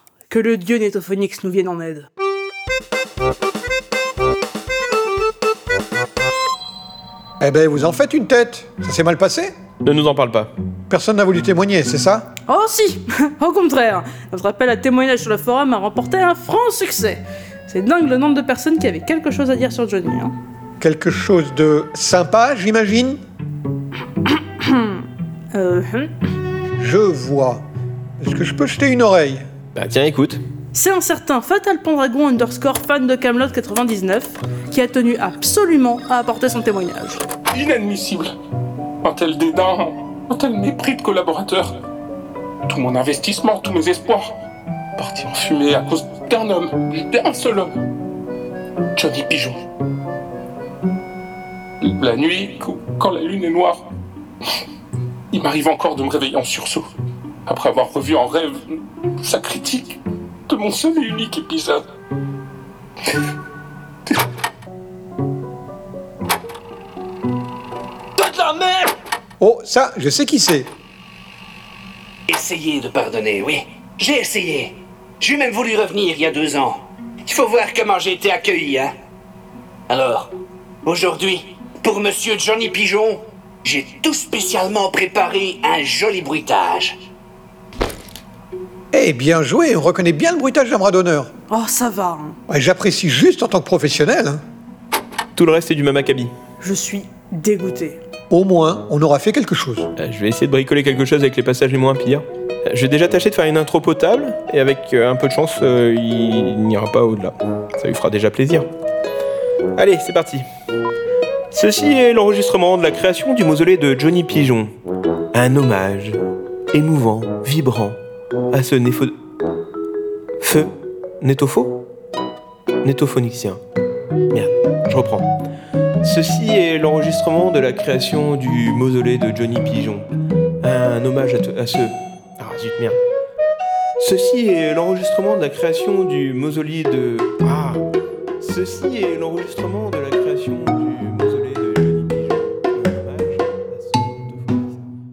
Que le dieu Netophonix nous vienne en aide. Eh ben, vous en faites une tête. Ça s'est mal passé Ne nous en parle pas. Personne n'a voulu témoigner, c'est ça Oh si Au contraire, notre appel à témoignage sur le forum a remporté un franc succès. C'est dingue le nombre de personnes qui avaient quelque chose à dire sur Johnny. Hein. Quelque chose de sympa, j'imagine Euh, hum. Je vois. Est-ce que je peux jeter une oreille Bah tiens, écoute. C'est un certain Fatal Pendragon underscore fan de Camelot 99 qui a tenu absolument à apporter son témoignage. Inadmissible. Un tel dédain, un tel mépris de collaborateurs. Tout mon investissement, tous mes espoirs. Parti en fumée à cause d'un homme, d'un seul homme. Johnny Pigeon. La nuit, qu- quand la lune est noire, il m'arrive encore de me réveiller en sursaut. Après avoir revu en rêve sa critique de mon seul et unique épisode. Oh, ça, je sais qui c'est. Essayez de pardonner, oui. J'ai essayé. J'ai même voulu revenir il y a deux ans. Il faut voir comment j'ai été accueilli, hein. Alors, aujourd'hui, pour Monsieur Johnny Pigeon, j'ai tout spécialement préparé un joli bruitage. Eh, bien joué, on reconnaît bien le bruitage d'un bras d'honneur. Oh ça va, hein. Ouais, J'apprécie juste en tant que professionnel. hein. Tout le reste est du même acabit. je suis dégoûtée. Au moins, on aura fait quelque chose. Euh, je vais essayer de bricoler quelque chose avec les passages les moins pires. Euh, je vais déjà tâcher de faire une intro potable et avec euh, un peu de chance, euh, il n'ira pas au-delà. Ça lui fera déjà plaisir. Allez, c'est parti. Ceci est l'enregistrement de la création du mausolée de Johnny Pigeon. Un hommage émouvant, vibrant à ce néfo... Feu Nétopho Nétophonicien. Merde, je reprends. Ceci est l'enregistrement de la création du mausolée de Johnny Pigeon. Un hommage à, t- à ce. Ah zut merde. Ceci est l'enregistrement de la création du mausolée de. Ah Ceci est l'enregistrement de la création du. euh,